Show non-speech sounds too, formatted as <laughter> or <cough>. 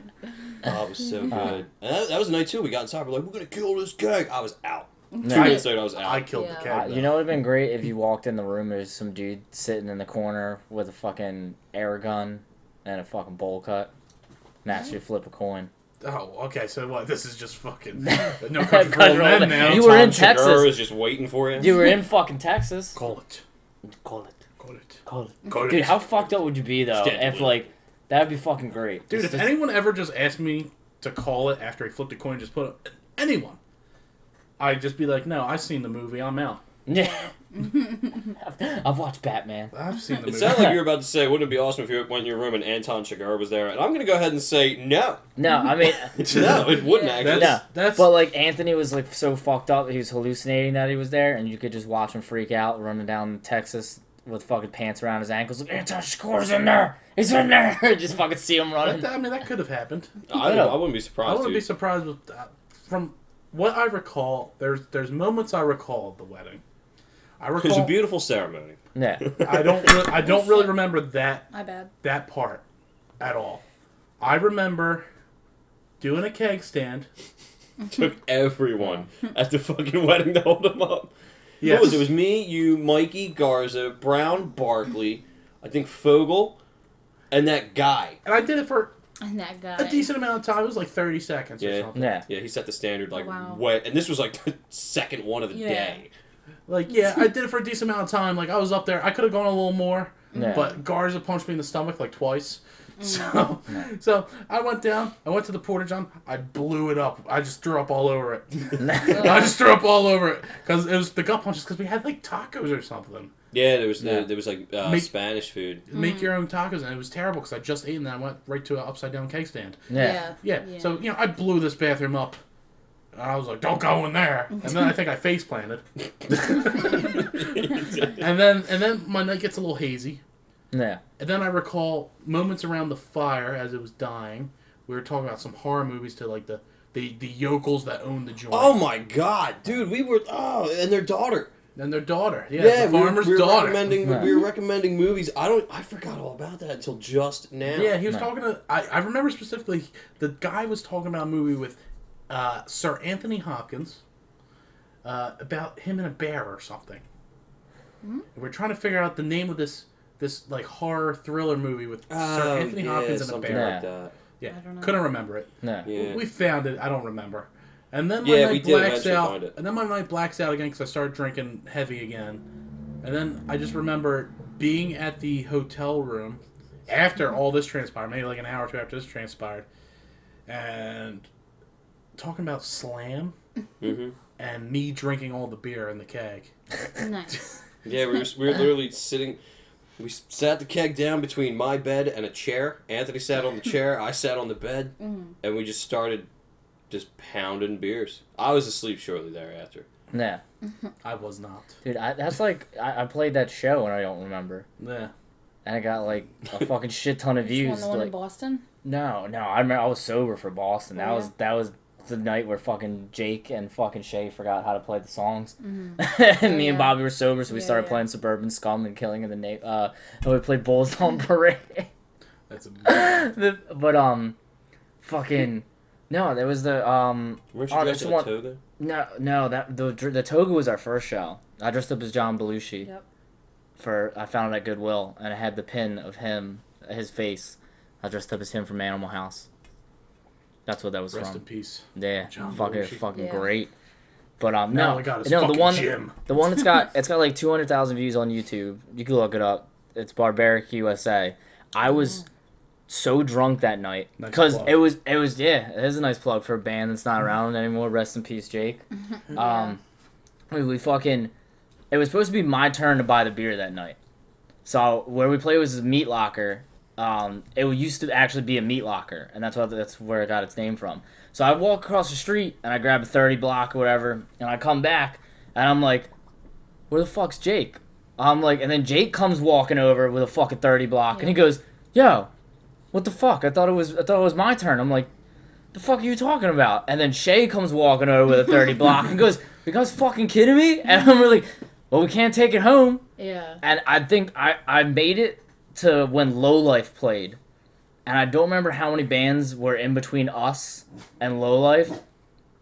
Oh, it was so good. And that, that was the night too. We got inside. We're like, "We're gonna kill this keg." I was out. Two Yeah. minutes later, I was out. I killed Yeah. the Uh, cat. you know, it would have been great if you walked in the room. There's some dude sitting in the corner with a fucking air gun and a fucking bowl cut. And ask you flip a coin. Oh, okay. So what? This is just fucking no country for old men now. You were in Texas. Segura is just waiting for you. You were in fucking Texas. Call it. Call it. Call it. Call it. Call it. Dude, it. how fucked up would you be though Stand if with like that'd be fucking great. Dude, Just- if anyone ever just asked me to call it after he flipped a coin, just put it, anyone, I'd just be like, no, I've seen the movie, I'm out. Yeah. <laughs> I've watched Batman. I've seen the It movie. sounded like you were <laughs> about to say, wouldn't it be awesome if you went in your room and Anton Chigurh was there? And I'm going to go ahead and say no. No, I mean, <laughs> uh, No, it wouldn't Yeah. actually. That's, No, that's but like Anthony was like so fucked up, that he was hallucinating that he was there, and you could just watch him freak out running down Texas with fucking pants around his ankles. Like Anton Chigurh's in there. He's in there. just fucking see him running. that, I mean that could have happened. I, don't, I wouldn't be surprised. I surprised. wouldn't be dude. surprised with that. From what I recall, there's there's moments I recall of the wedding. I It was a beautiful ceremony. Yeah. I don't. Really, I don't really remember that My bad. that part at all. I remember doing a keg stand. Took everyone at the fucking wedding to hold him up. Yes. What was it? It was me, you, Mikey, Garza, Brown, Barkley, I think Fogel, and that guy. and I did it for And that guy. a decent amount of time. It was like thirty seconds or Yeah. something. Yeah. Yeah, he set the standard like Wow. wet, and this was like the second one of the Yeah. day. Like yeah, I did it for a decent amount of time. Like I was up there. I could have gone a little more, Yeah. but Garza punched me in the stomach like twice. <laughs> So, mm. <laughs> so I went down. I went to the porta john. I blew it up. I just threw up all over it. <laughs> I just threw up all over it because it was the gut punches. Because we had like tacos or something. Yeah, there was uh, Yeah. there was like uh, Make- Spanish food. Make your mm. own tacos, and it was terrible because I just ate and I went right to an upside down cake stand. Yeah. Yeah. So you know, I blew this bathroom up. And I was like, "Don't go in there," and then I think I face planted. <laughs> and then and then my night gets a little hazy. Yeah. And then I recall moments around the fire as it was dying. We were talking about some horror movies to like the the, the yokels that own the joint Oh my god, dude, we were oh, and their daughter. and their daughter. Yeah, Yeah, the we were, we were daughter. recommending Yeah. we were recommending movies. I don't I forgot all about that until just now. Yeah, he was No. talking to. I, I remember specifically the guy was talking about a movie with uh, Sir Anthony Hopkins uh, about him and a bear or something. And we're trying to figure out the name of this this like horror thriller movie with Oh, Sir Anthony yeah, Hopkins and a bear. like that. Yeah, I don't know. couldn't remember it. No. Yeah. We found it. I don't remember. And then my Yeah, night blacks out. And then my night blacks out again because I started drinking heavy again. And then I just remember being at the hotel room after all this transpired, maybe like an hour or two after this transpired, and talking about slam hmm and me drinking all the beer in the keg. Nice. <laughs> Yeah, we were, we were literally sitting. We sat the keg down between my bed and a chair. Anthony sat on the chair. I sat on the bed, Mm. and we just started just pounding beers. I was asleep shortly thereafter. Yeah. <laughs> I was not. Dude, I, that's like I, I played that show and I don't remember, Yeah. and I got like a <laughs> fucking shit ton of Which one, views. the one in Boston? no, no, I remember I was sober for Boston. That Oh, was that was the night where fucking Jake and fucking Shay forgot how to play the songs, Mhm. <laughs> and me and. Bobby were sober, so we Yeah, started yeah. playing Suburban Scum and Killing in the Name. Uh, and we played Bulls <laughs> on Parade. That's a. <laughs> But um, fucking no, there was the um Weren't you Oh, dressed that's in a one- toga? no no that the the toga was our first show. I dressed up as John Belushi. Yep. For I found it at Goodwill and I had the pin of him, his face. I dressed up as him from Animal House. That's what that was Rest from. in peace. Yeah, John fucking Belushi. fucking Yeah. great. But um, Now no, I got his no, the fucking one, gym. the one that's got <laughs> it's got like two hundred thousand views on YouTube. You can look it up. It's Barbaric USA. I was so drunk that night Nice because plug. it was it was yeah it is a nice plug for a band that's not around anymore. Rest in peace, Jake. <laughs> <laughs> Um, we, we fucking it was supposed to be my turn to buy the beer that night. So where we played was a meat locker. Um, it used to actually be a meat locker, and that's what that's where it got its name from. So I walk across the street and I grab a thirty block or whatever, and I come back and I'm like, "Where the fuck's Jake?" I'm like, and then Jake comes walking over with a fucking thirty block, and he goes, "Yo, what the fuck? I thought it was I thought it was my turn." I'm like, "The fuck are you talking about?" And then Shay comes walking over with a thirty block and goes, "You guys fucking kidding me?" And I'm really, "Well, we can't take it home." Yeah. And I think I, I made it to when Low Life played. And I don't remember how many bands were in between us and Low Life.